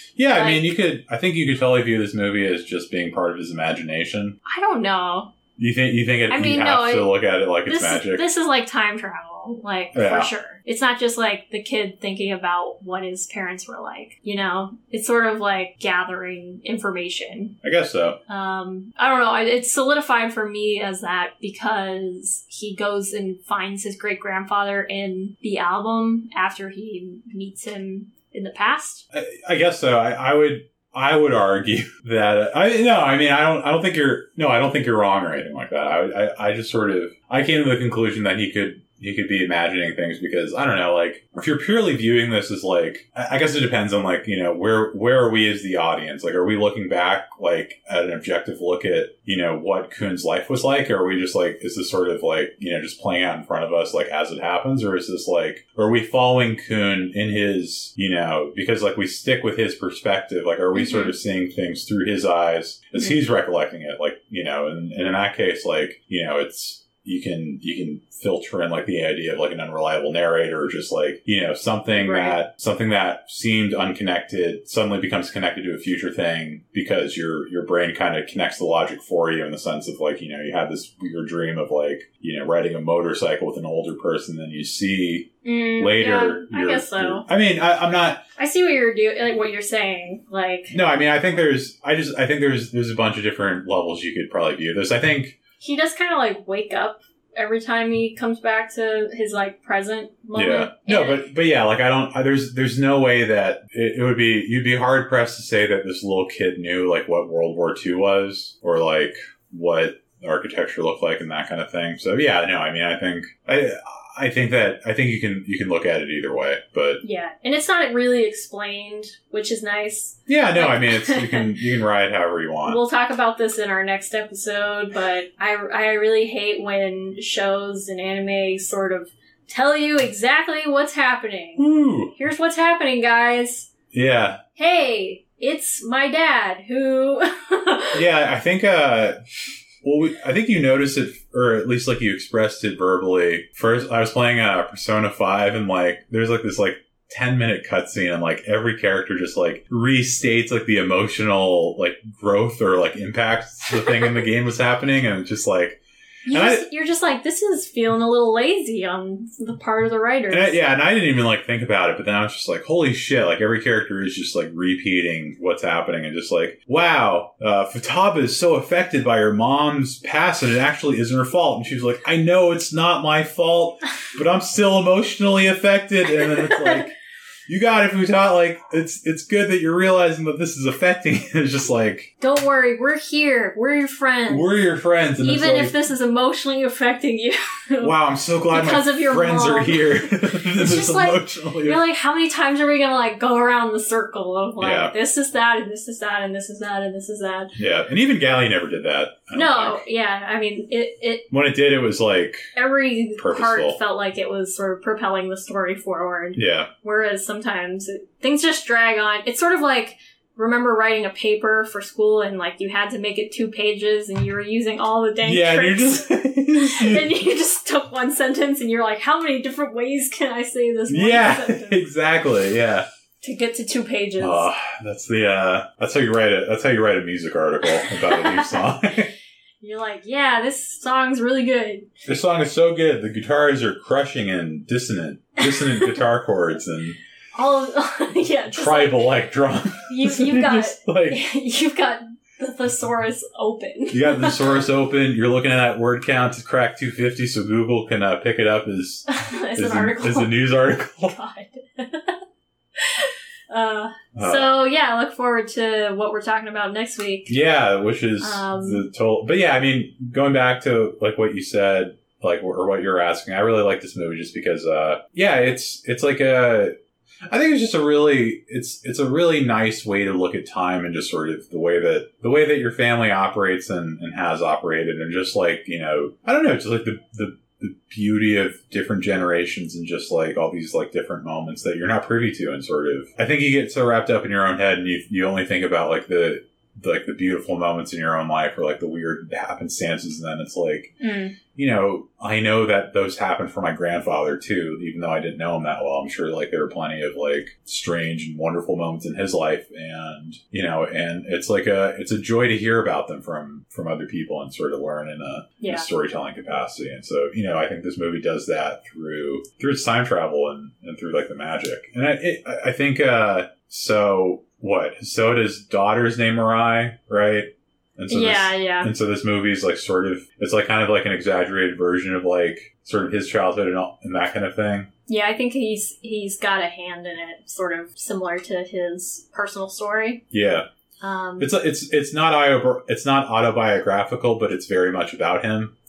Yeah, I mean, you could. I think you could totally view this movie as just being part of his imagination. I don't know. You think you think it, I mean, you no, have to it- look at it like it's magic. this is like time travel, like Yeah. for sure. It's not just like the kid thinking about what his parents were like. You know, it's sort of like gathering information. I guess so. Um, I don't know. It's solidified for me as that because he goes and finds his great grandfather in the album after he meets him in the past. I, I guess so. I, I would. I would argue that I no. I mean, I don't. I don't think you're. No, I don't think you're wrong or anything like that. I, I, I just sort of. I came to the conclusion that he could. He could be imagining things because I don't know. Like, if you're purely viewing this as like, I guess it depends on like, you know, where where are we as the audience? Like, are we looking back like at an objective look at you know what Kun's life was like, or are we just like, is this sort of like you know just playing out in front of us like as it happens, or is this like, are we following Kuhn in his you know because like we stick with his perspective, like are we Mhm. sort of seeing things through his eyes as Mhm. he's recollecting it, like you know, and, and in that case, like you know, it's you can you can filter in like the idea of like an unreliable narrator or just like you know something Right. that something that seemed unconnected suddenly becomes connected to a future thing because your your brain kind of connects the logic for you in the sense of like you know you have this weird dream of like you know riding a motorcycle with an older person then you see Mm, later yeah, I guess so. i mean I, i'm not I see what you're doing, like what you're saying. Like no i mean i think there's i just i think there's there's a bunch of different levels you could probably view this i think he does kind of like wake up every time he comes back to his like present moment. Yeah. No, but but yeah, like I don't. I, there's there's no way that it, it would be. You'd be hard pressed to say that this little kid knew like what World War II was or like what architecture looked like and that kind of thing. So yeah, no. I mean, I think I I think that I think you can you can look at it either way. But yeah, and it's not really explained, which is nice. yeah, no. I mean, it's you can you can ride however you want. We'll talk about this in our next episode, but I I really hate when shows and anime sort of tell you exactly what's happening. Woo. Here's what's happening, guys. Yeah. Hey, it's my dad who. Yeah, I think. uh Well, we, I think you noticed it, or at least like you expressed it verbally. First, I was playing uh, Persona Five, and like there's like this like ten minute cutscene, and like every character just like restates like the emotional like growth or like impact the thing in the game was happening, and just like You I- just, you're just like, this is feeling a little lazy on the part of the writers. And I, yeah, and I didn't even like think about it, but then I was just like, holy shit! Like every character is just like repeating what's happening, and just like, wow, uh, Futaba is so affected by her mom's past, and it actually isn't her fault. And she was like, I know it's not my fault, but I'm still emotionally affected. And then it's like, you got it, Futaba. Like it's it's good that you're realizing that this is affecting. you. it's just like Don't worry, we're here. We're your friends. we're your friends, and Even like, if this is emotionally affecting you. wow, I'm so glad Because my of your friends are here. this is just like- You're like, how many times are we gonna like go around the circle of like Yeah. this is that and this is that and this is that and this is that? Yeah, and even Galley never did that. No, think. yeah, I mean it. It When it did, it was like, every Purposeful. part felt like it was sort of propelling the story forward. yeah, Whereas sometimes it, things just drag on. It's sort of like remember writing a paper for school and like you had to make it two pages and you were using all the dang yeah, and you're just, and you just took one sentence and you're like, how many different ways can I say this one yeah, sentence exactly, yeah. to get to two pages? Oh, that's the uh, that's how you write it. That's how you write a music article about a new song. You're like, yeah, this song's really good. this song is so good. The guitars are crushing and dissonant, dissonant guitar chords and All of, yeah, tribal like drum. you, you've got like you've got the thesaurus open. you got the source open. You're looking at that word count to crack 250, so Google can uh, pick it up as As as, an a, article. as a news article. God. uh, Uh, so yeah, I look forward to what we're talking about next week. Yeah, which is Um, the total. But yeah, I mean, going back to like what you said, like or what you're asking. I really like this movie just because, uh, yeah, it's it's like a. I think it's just a really it's it's a really nice way to look at time and just sort of the way that the way that your family operates and, and has operated and just like you know I don't know just like the the the beauty of different generations and just like all these like different moments that you're not privy to and sort of I think you get so wrapped up in your own head and you you only think about like the like the beautiful moments in your own life or like the weird happenstances and then it's like Mm. you know i know that those happened for my grandfather too even though i didn't know him that well. I'm sure like there were plenty of like strange and wonderful moments in his life and you know and it's like a it's a joy to hear about them from from other people and sort of learn in a, in a storytelling capacity. And so you know i think this movie does that through through its time travel and and through like the magic. And i it, I- i think uh so what Hosoda's daughter's name Mirai, right? And so yeah, this, yeah. and so this movie is like sort of it's like kind of like an exaggerated version of like sort of his childhood and, all, and that kind of thing. Yeah, I think he's he's got a hand in it, sort of similar to his personal story. Yeah, Um, it's it's it's not it's not autobiographical, but it's very much about him.